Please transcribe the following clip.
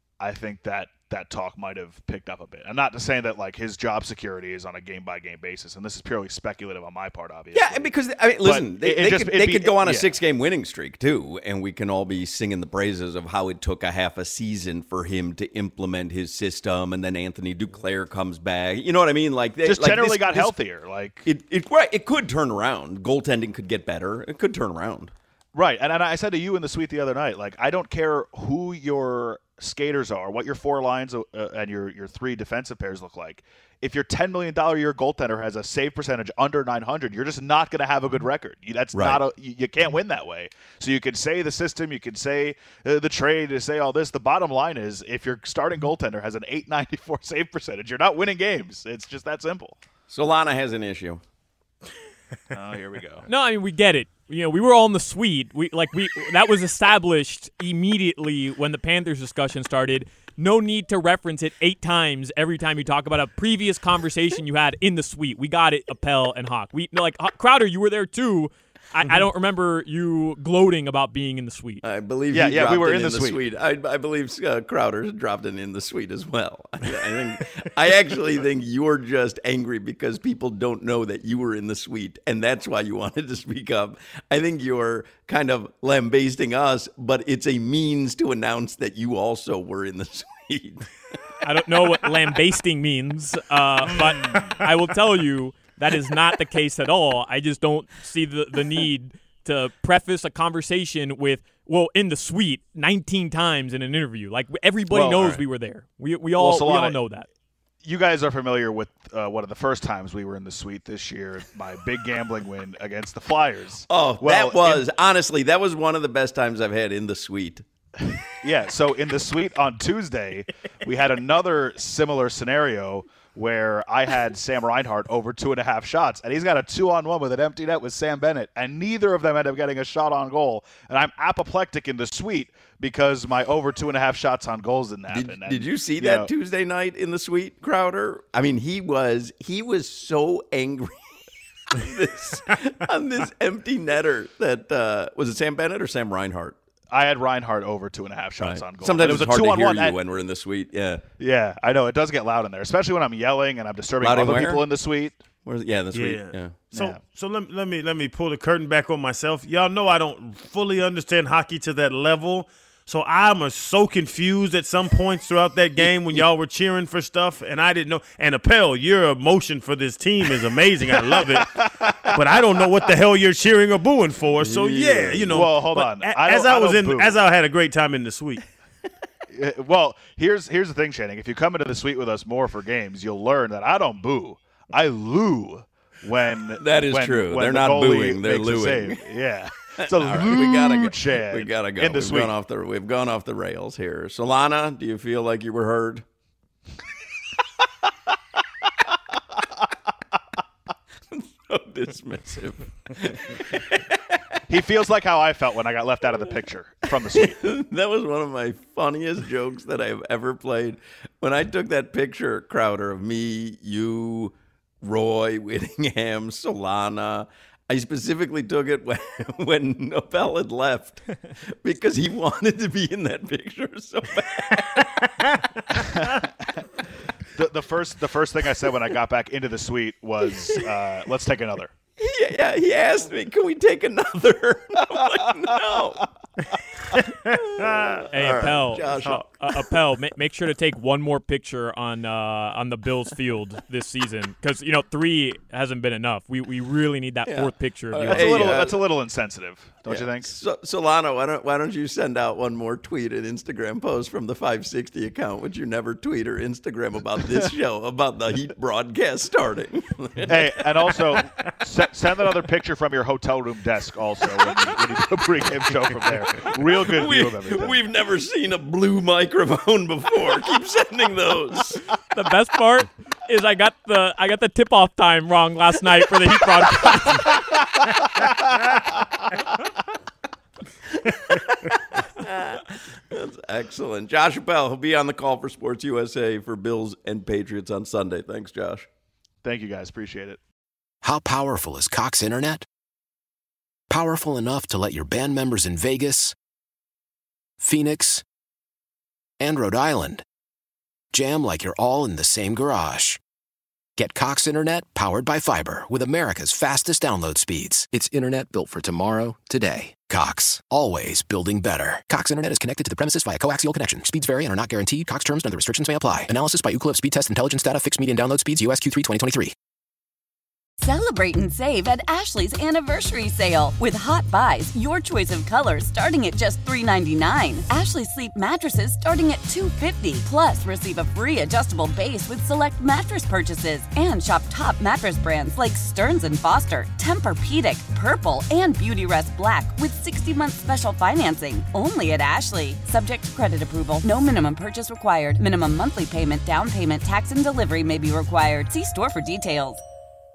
I think that that talk might have picked up a bit. I'm not to say that like his job security is on a game by game basis, and this is purely speculative on my part, obviously. Yeah, because I mean, listen, they, it- it they just- could, they be- could go on a yeah. six game winning streak too, and we can all be singing the praises of how it took a half a season for him to implement his system, and then Anthony Duclair comes back. You know what I mean? Like, they, just like generally this- got this- healthier. Like It it right, it could turn around. Goaltending could get better. It could turn around. Right, and, and I said to you in the suite the other night, like I don't care who your skaters are, what your four lines uh, and your your three defensive pairs look like. If your ten million dollar year goaltender has a save percentage under nine hundred, you're just not going to have a good record. You, that's Right. not a you, you can't win that way. So you can say the system, you can say uh, the trade, you say all this. The bottom line is, if your starting goaltender has an eight ninety four save percentage, you're not winning games. It's just that simple. Solana has an issue. Oh, here we go. No, I mean we get it. You know, we were all in the suite. We like we that was established immediately when the Panthers discussion started. No need to reference it eight times every time you talk about a previous conversation you had in the suite. We got it, Appel and Hawk. We like Crowder, you were there too. I, I don't remember you gloating about being in the suite. I believe. Yeah, he yeah, we were it in the suite. I, I believe uh, Crowder dropped in in the suite as well. I, I think. I actually think you're just angry because people don't know that you were in the suite, and that's why you wanted to speak up. I think you're kind of lambasting us, but it's a means to announce that you also were in the suite. I don't know what lambasting means, uh, but I will tell you that is not the case at all. I just don't see the, the need to preface a conversation with, well, in the suite 19 times in an interview. Like everybody Well, knows all right. we were there. We, we all we Solana- all know that. you guys are familiar with uh, one of the first times we were in the suite this year, my big gambling win against the Flyers. Oh, Well, that was honestly that was one of the best times I've had in the suite. Yeah, so in the suite on Tuesday, we had another similar scenario where I had Sam Reinhart over two and a half shots, and he's got a two on one with an empty net with Sam Bennett, and neither of them end up getting a shot on goal. And I'm apoplectic in the suite because my over two and a half shots on goals didn't Did, happen. And, did you see you that know, Tuesday night in the suite, Crowder? I mean, he was he was so angry on this on this empty netter that uh, was it Sam Bennett or Sam Reinhart? I had Reinhart over two and a half shots on goal. Sometimes it was it's a hard two to on hear one. you and- when we're in the suite. Yeah, Yeah, I know it does get loud in there, especially when I'm yelling and I'm disturbing Loud other where? people in the suite. Where's, yeah, the suite. Yeah. Yeah. So Yeah. so let, let me let me pull the curtain back on myself. Y'all know I don't fully understand hockey to that level. So I'm so confused at some points throughout that game when y'all were cheering for stuff and I didn't know. And Appel, your emotion for this team is amazing. I love it. but I don't know what the hell you're cheering or booing for. So yeah, you know. Well, hold on. a- I as I I was don't in, boo. as I had a great time in the suite. Well, here's here's the thing, Channing. If you come into the suite with us more for games, you'll learn that I don't boo. I loo when That is when- true. when They're the not booing, they're makes looing. Yeah, it's a right, we gotta go. We gotta go. we've gone off the we've gone off the rails here. Solana, do you feel like you were heard? so dismissive. He feels like how I felt when I got left out of the picture from the suite. that was one of my funniest jokes that I've ever played. When I took that picture, Crowder, of me, you, Roy, Whittingham, Solana, I specifically took it when, when Nobel had left because he wanted to be in that picture so bad. the, the first the first thing I said when I got back into the suite was, uh, "Let's take another." Yeah, yeah, he asked me, "Can we take another?" I'm like, "No." Hey, Appel, Josh. uh, uh, Appel, ma- make sure to take one more picture on uh, on the Bills field this season because you know three hasn't been enough. We we really need that Yeah. fourth picture. Of Uh, you. That's a little. uh, that's a little insensitive, don't you think? So, Solano, why don't why don't you send out one more tweet and Instagram post from the 560 account, which you never tweet or Instagram about this show about the Heat broadcast starting. hey, and also se- send another picture from your hotel room desk. Also, when you, when you do a pregame show from there, real good view of everything. We've never seen a blue microphone before. Keep sending those. the best part is I got the I got the tip off time wrong last night for the Heat broadcast. That's excellent. Josh Appel, he'll be on the call for Sports USA for Bills and Patriots on Sunday. Thanks, Josh. Thank you guys, appreciate it. How powerful is Cox Internet? Powerful enough to let your band members in Vegas, Phoenix, and Rhode Island jam like you're all in the same garage. Get Cox Internet powered by fiber with America's fastest download speeds. It's internet built for tomorrow, today. Cox, always building better. Cox Internet is connected to the premises via coaxial connection. Speeds vary and are not guaranteed. Cox terms and other restrictions may apply. Analysis by Ookla Speed Test Intelligence Data. Fixed median download speeds. USQ3 2023. Celebrate and save at Ashley's anniversary sale with hot buys, your choice of colors starting at just $3.99. Ashley Sleep mattresses starting at $2.50. Plus, receive a free adjustable base with select mattress purchases and shop top mattress brands like Stearns and Foster, Tempur-Pedic, Purple, and Beautyrest Black with 60-month special financing. Only at Ashley. Subject to credit approval. No minimum purchase required. Minimum monthly payment, down payment, tax, and delivery may be required. See store for details.